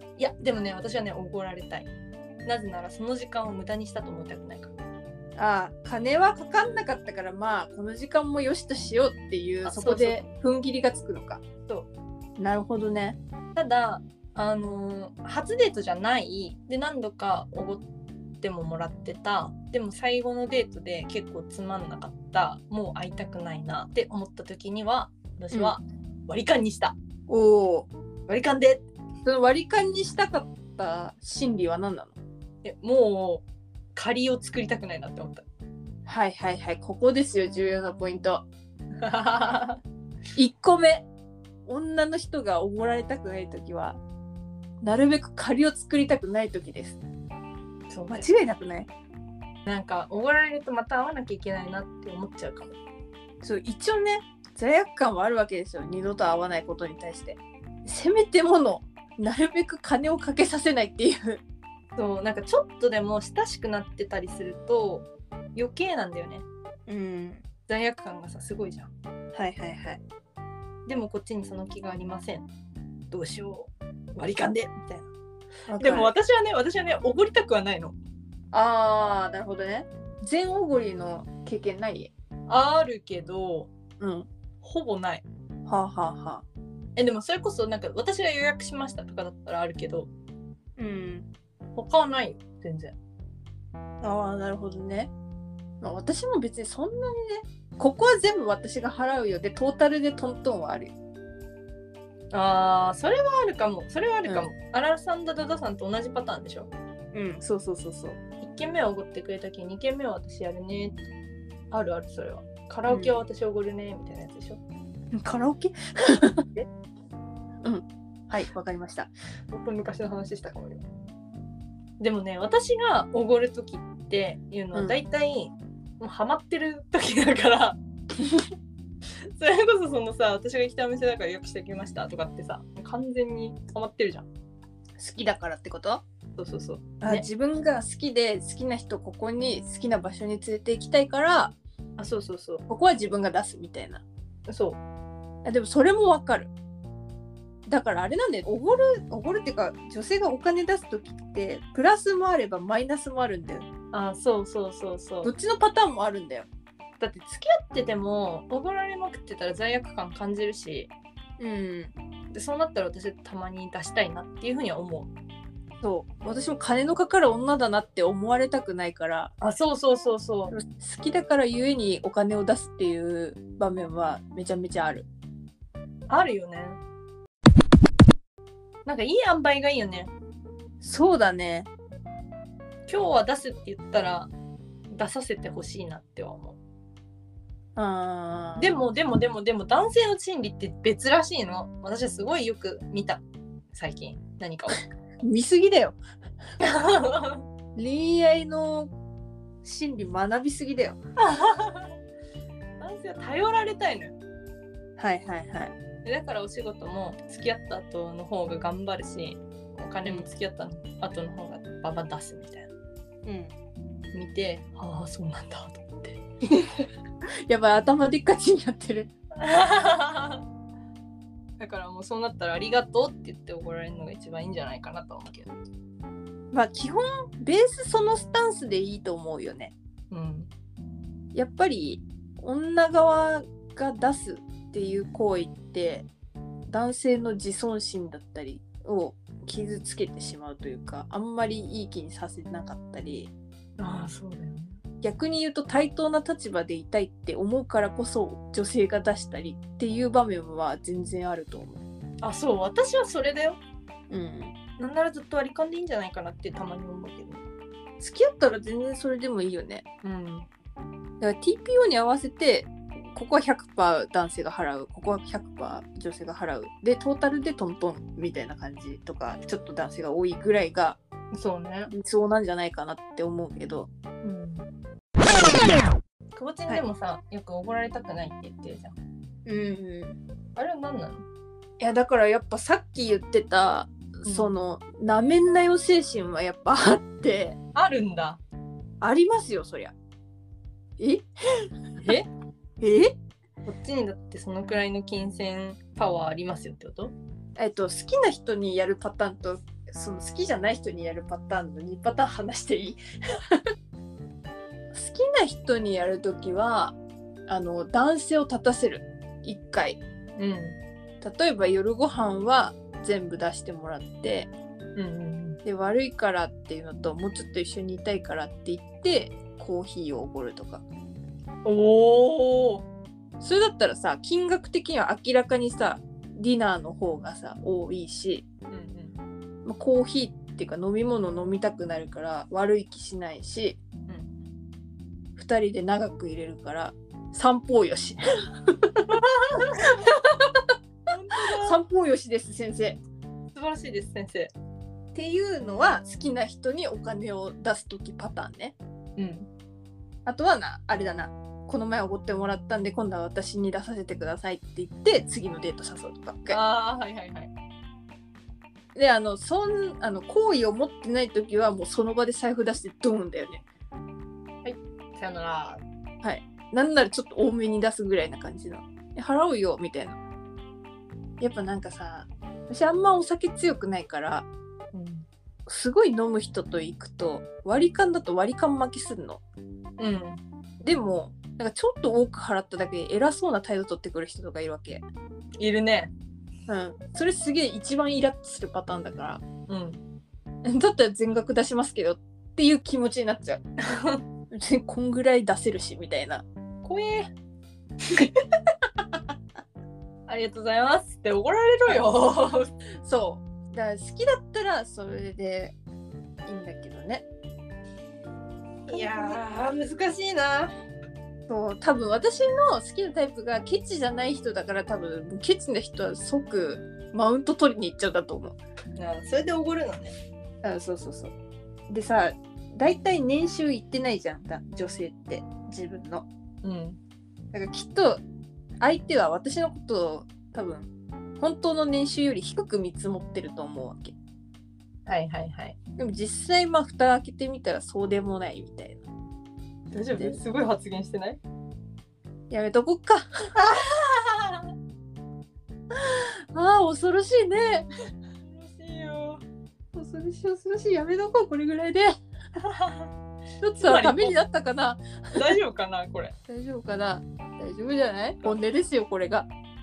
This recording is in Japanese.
いやでもね私はねおごられたいなぜならその時間を無駄にしたと思いたくないからああ金はかかんなかったからまあこの時間もよしとしようっていうあそこで踏ん切りがつくのかそうなるほどねただあのー初デートじゃないで何度かおごってももらってたでも最後のデートで結構つまんなかったもう会いたくないなって思った時には私は割り勘にした、おお割り勘でその割り勘にしたかった心理は何なのでもう借りを作りたくないなって思った はいはいはいここですよ重要なポイントあ1個目女の人がおごられたくない時はなるべく借りを作りたくない時ですそう間違いなくないなんかおごられるとまた会わなきゃいけないなって思っちゃうかもそう一応ね罪悪感はあるわけですよ二度と会わないことに対してせめてものなるべく金をかけさせないっていうそうなんかちょっとでも親しくなってたりすると余計なんだよねうん罪悪感がさすごいじゃんはいはいはいでもこっちにその気がありません。どうしよう。割り勘でみたいな。ででももわ私はね、私はね、おごりたくはないの。あーなるほどね全おごりの経験ないあるけど、うんほぼない。はあはあはあえ、でもそれこそなんか私が予約しましたとかだったらあるけど、うん他はないよ、全然。ああなるほどね、まあ、私も別にそんなにねここは全部私が払うよでトータルでトントンはあるよああそれはあるかもそれはあるかも、アラサンダダダさんと同じパターンでしょうんそうそうそうそう1軒目はおごってくれたけど2軒目は私やるねってあるあるそれはカラオケは私おごるねみたいなやつでしょ、カラオケえうんはいわかりました本当昔の話したかもよでもね私がおごる時っていうのうはん大体、もうハマってる時だから それこそそのさ私が行きたいお店だから予約してきましたとかってさ完全にハマってるじゃん好きだからってことそうそうそうあ、ね自分が好きで好きな人ここに好きな場所に連れて行きたいからあそうそうそうここは自分が出すみたいなそうあでもそれもわかるだからあれなんだよおごるおごるっていうか女性がお金出す時ってプラスもあればマイナスもあるんだよあそうそうそうそどうっちのパターンもあるんだよだって付き合っててもおごられまくってたら罪悪感感じるしうんでそうなったら私たまに出したいなっていうふうには思うそう私も金のかかる女だなって思われたくないからあそうそうそうそう好きだからゆえにお金を出すっていう場面はめちゃめちゃあるあるよね。なんかいい塩梅がいいよね。そうだね今日は出すって言ったら出させてほしいなっては思あう。ででももでもでもでも男性の心理って別らしいの。私はすごいよく見た最近何かを。見すぎだよ恋愛の心理学びすぎだよ男性は頼られたいのよ。はいはいはいでだからお仕事も付き合った後の方が頑張るしお金も付き合った後の方がババ出すみたいな。うん見てああそうなんだと思 って。やばい頭でっかちになってるだからもうそうなったら「ありがとう」って言って怒られるのが一番いいんじゃないかなとは思うけど。まあ基本ベースそのスタンスでいいと思うよねうん、やっぱり女側が出すっていう行為って男性の自尊心だったりを傷つけてしまうというかあんまりいい気にさせなかったりああそうだよね。逆に言うと対等な立場でいたいって思うからこそ女性が出したりっていう場面は全然あると思あそう私はそれだよ。う、うん、なんならずっと割り勘でいいんじゃないかなってたまに思うけど。付き合ったら全然それでもいいよねうん、だから TPO に合わせてここは100%男性が払うここは100%女性が払うでトータルでトントンみたいな感じとかちょっと男性が多いぐらいがそうね。理想なんじゃないかなって思うけどうん。くぼちんでもさ、よく怒られたくないって言ってるじゃん。うんいあれは何なのやだからやっぱさっき言ってた、うんそのなめんなよ精神はやっぱあってあるんだ。ありますよそりゃええ えこっちにだってそのくらいの金銭パワーありますよってことえっと好きな人にやるパターンとその好きじゃない人にやるパターンの2パターン話していい 好きな人にやるときはあの男性を立たせる1回うん。例えば夜ご飯は全部出してもらってうんうんで悪いからっていうのともうちょっと一緒にいたいからって言ってコーヒーをおごるとかうん。おお。それだったらさ金額的には明らかにさディナーの方がさ多いしうんうん。まあコーヒーっていうか飲み物飲みたくなるから悪い気しないし、2人で長く入れるから三方よ し三方よしです先生素晴らしいです先生。っていうのは好きな人にお金を出す時パターンねうん。あとはなあれだなこの前おごってもらったんで今度は私に出させてくださいって言って次のデート誘うとかああはいはいはい。であのそんあの好意を持ってない時はもうその場で財布出してドーンだよねさよなら。なんならちょっと多めに出すぐらいな感じの「え払うよ」みたいなやっぱなんかさ私あんまお酒強くないからうん。すごい飲む人と行くと割り勘だと割り勘負けするのうん。でもなんかちょっと多く払っただけで偉そうな態度取ってくる人とかいるわけいるね。うんそれすげえ一番イラッとするパターンだからうん。だったら 全額出しますけどっていう気持ちになっちゃう 別にこんぐらい出せるしみたいな怖え。ありがとうございますって怒られろ よ。そうだから好きだったらそれでいいんだけどねいやー難しいな。そう多分私の好きなタイプがケチじゃない人だから多分もうケチな人は即マウント取りに行っちゃうんだと思うそれで怒るのね。あそうそうそうでさ大体年収いってないじゃんだ女性って自分のうん。だからきっと相手は私のことを多分本当の年収より低く見積もってると思うわけはいはいはい。でも実際まあ蓋開けてみたらそうでもないみたいな大丈夫すごい発言してないやめとこっかあー恐ろしいね楽しいよ。恐ろしい恐ろしいやめとこうこれ ぐらいで一つつまはりためになったかな大丈夫かなこれ。大丈夫かな大丈夫じゃない本音ですよこれが